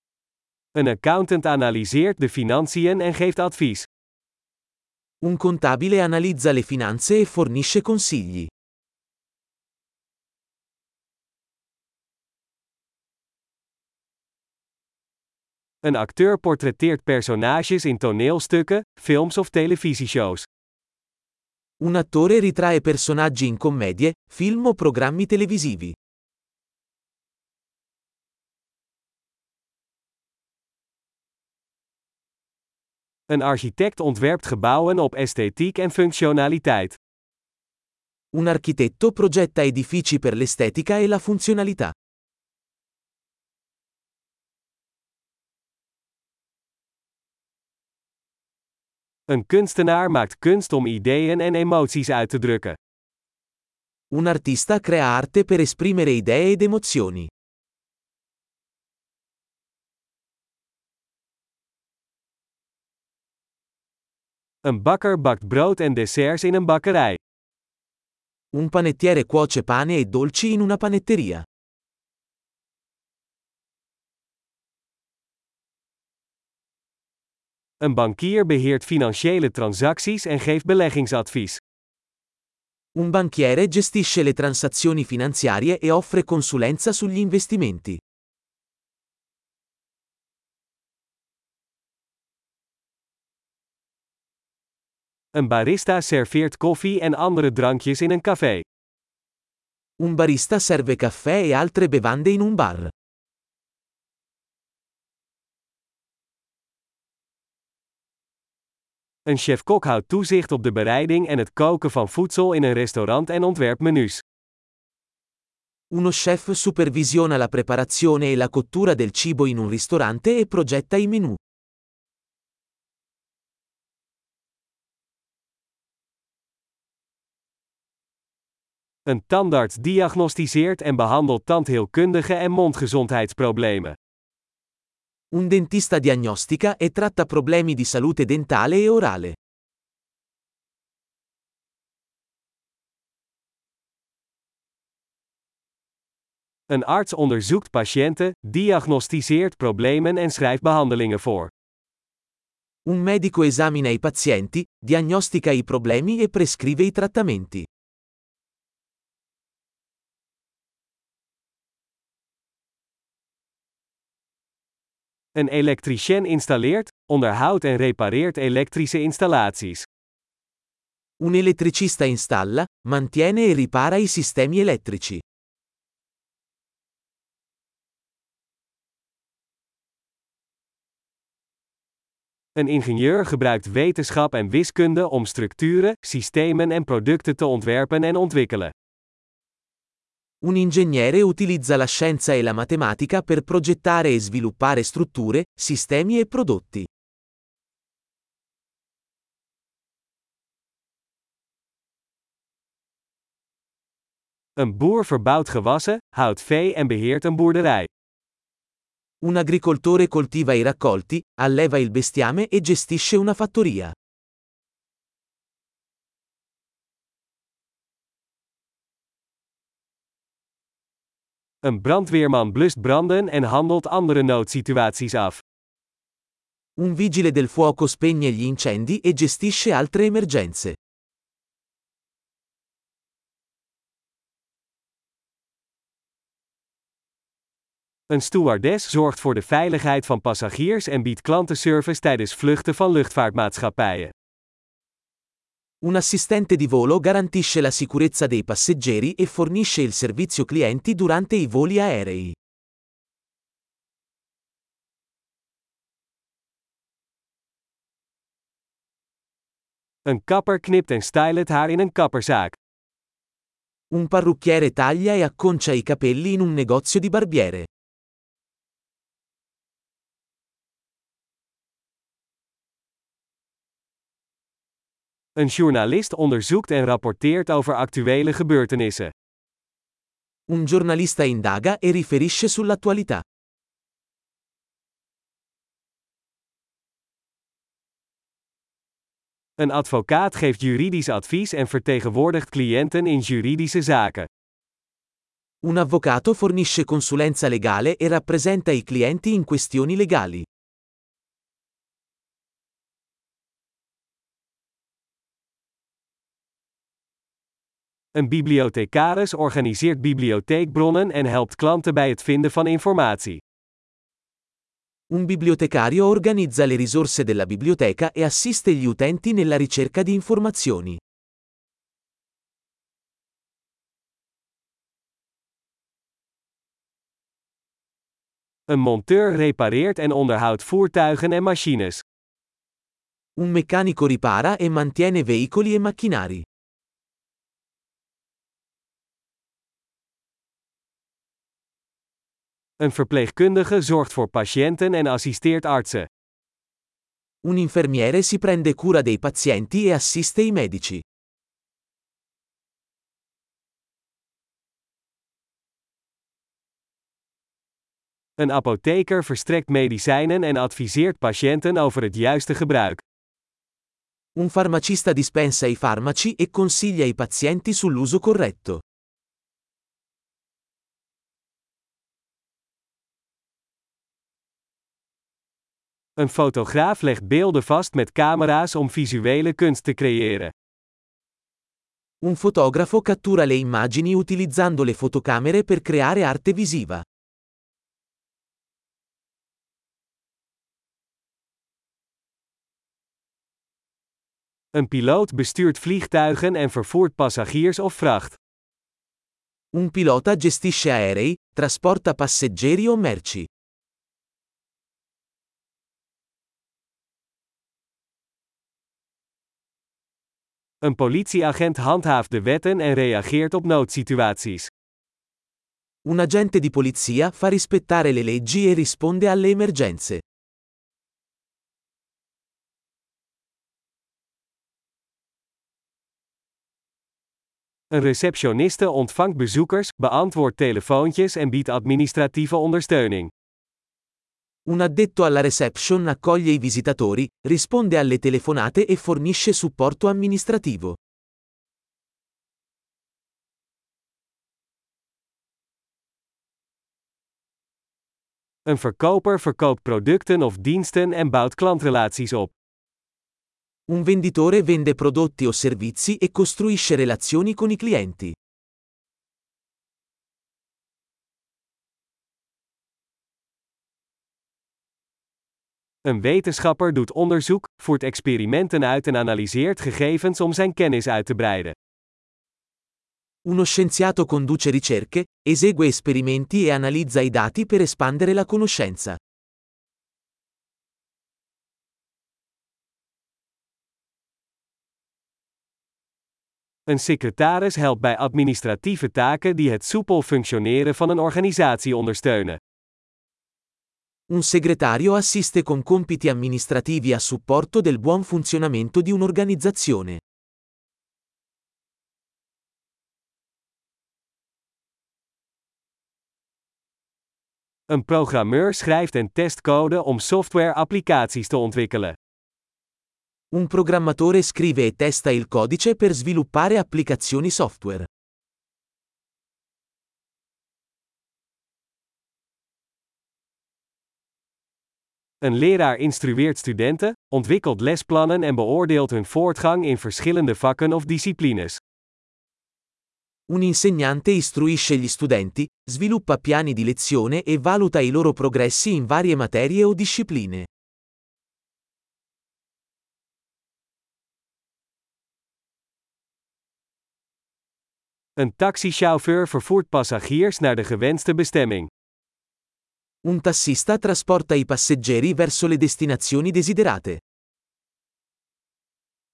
Een accountant analyseert de financiën en geeft advies. Un contabile analizza le finanze e fornisce consigli. Een acteur portretteert personages in toneelstukken, films of televisieshows. Un attore ritrae personaggi in commedie, film o programmi televisivi. Een architect ontwerpt gebouwen op esthetiek en functionaliteit. Un architetto progetta edifici per l'estetica e la funzionalità. Een kunstenaar maakt kunst om ideeën en emoties uit te drukken. Un artista crea arte per esprimere idee ed emozioni. Een bakker bakt brood en desserts in een bakkerij. Un panettiere cuoce pane e dolci in una panetteria. Een bankier beheert financiële transacties en geeft beleggingsadvies. Un banchiere gestisce le transazioni finanziarie e offre consulenza sugli investimenti. Een barista serveert koffie en andere drankjes in een café. Un barista serve caffè e altre bevande in un bar. Een chef-kok houdt toezicht op de bereiding en het koken van voedsel in een restaurant en ontwerpt menus. Uno chef supervisiona la preparazione e la cottura del cibo in un ristorante e progetta i menù. Een tandarts diagnosticeert en behandelt tandheelkundige en mondgezondheidsproblemen. Un dentista diagnostica e tratta problemi di salute dentale e orale. Een arts onderzoekt patiënten, diagnosticeert problemen en schrijft behandelingen voor. Un medico esamina i pazienti, diagnostica i problemi e prescrive i trattamenti. Een elektricien installeert, onderhoudt en repareert elektrische installaties. Un elettricista installa, mantiene e ripara i sistemi elettrici. Een ingenieur gebruikt wetenschap en wiskunde om structuren, systemen en producten te ontwerpen en ontwikkelen. Un ingegnere utilizza la scienza e la matematica per progettare e sviluppare strutture, sistemi e prodotti. Een boer verbouwt gewassen, houdt vee en beheert een boerderij. Un agricoltore coltiva i raccolti, alleva il bestiame e gestisce una fattoria. Een brandweerman blust branden en handelt andere noodsituaties af. Un vigile del fuoco spegne gli incendi e gestisce altre emergenze. Een stewardess zorgt voor de veiligheid van passagiers en biedt klantenservice tijdens vluchten van luchtvaartmaatschappijen. Un assistente di volo garantisce la sicurezza dei passeggeri e fornisce il servizio clienti durante i voli aerei. Een kapper knipt en stylt het haar in een kapperzaak. Un parrucchiere taglia e acconcia i capelli in un negozio di barbiere. Een journalist onderzoekt en rapporteert over actuele gebeurtenissen. Un giornalista indaga e riferisce sull'attualità. Een advocaat geeft juridisch advies en vertegenwoordigt cliënten in juridische zaken. Un avvocato fornisce consulenza legale e rappresenta i clienti in questioni legali. Een bibliothecaris organiseert bibliotheekbronnen en helpt klanten bij het vinden van informatie. Un bibliotecario organizza le risorse della biblioteca e assiste gli utenti nella ricerca di informazioni. Een monteur repareert en onderhoudt voertuigen en machines. Un meccanico ripara e mantiene veicoli e macchinari. Een verpleegkundige zorgt voor patiënten en assisteert artsen. Un infermiere si prende cura dei pazienti e assiste i medici. Een apotheker verstrekt medicijnen en adviseert patiënten over het juiste gebruik. Un farmacista dispensa i farmaci e consiglia i pazienti sull'uso corretto. Een fotograaf legt beelden vast met camera's om visuele kunst te creëren. Un fotografo cattura le immagini utilizzando le fotocamere per creare arte visiva. Een piloot bestuurt vliegtuigen en vervoert passagiers of vracht. Un pilota gestisce aerei, trasporta passeggeri o merci. Een politieagent handhaaft de wetten en reageert op noodsituaties. Un agente di polizia fa rispettare le leggi e risponde alle emergenze. Een receptioniste ontvangt bezoekers, beantwoordt telefoontjes en biedt administratieve ondersteuning. Un addetto alla reception accoglie i visitatori, risponde alle telefonate e fornisce supporto amministrativo. Een verkoper verkoopt producten of diensten en bouwt klantrelaties op. Un venditore vende prodotti o servizi e costruisce relazioni con i clienti. Een wetenschapper doet onderzoek, voert experimenten uit en analyseert gegevens om zijn kennis uit te breiden. Uno scienziato conduce ricerche, esegue esperimenti e analizza i dati per espandere la conoscenza. Een secretaris helpt bij administratieve taken die het soepel functioneren van een organisatie ondersteunen. Un segretario assiste con compiti amministrativi a supporto del buon funzionamento di un'organizzazione. Een programmeur schrijft en test code om software-applicaties te ontwikkelen. Un programmatore scrive e testa il codice per sviluppare applicazioni software. Een leraar instrueert studenten, ontwikkelt lesplannen en beoordeelt hun voortgang in verschillende vakken of disciplines. Un insegnante istruisce gli studenti, sviluppa piani di lezione e valuta i loro progressi in varie materie o discipline. Een taxichauffeur vervoert passagiers naar de gewenste bestemming. Un tassista trasporta i passeggeri verso le destinazioni desiderate.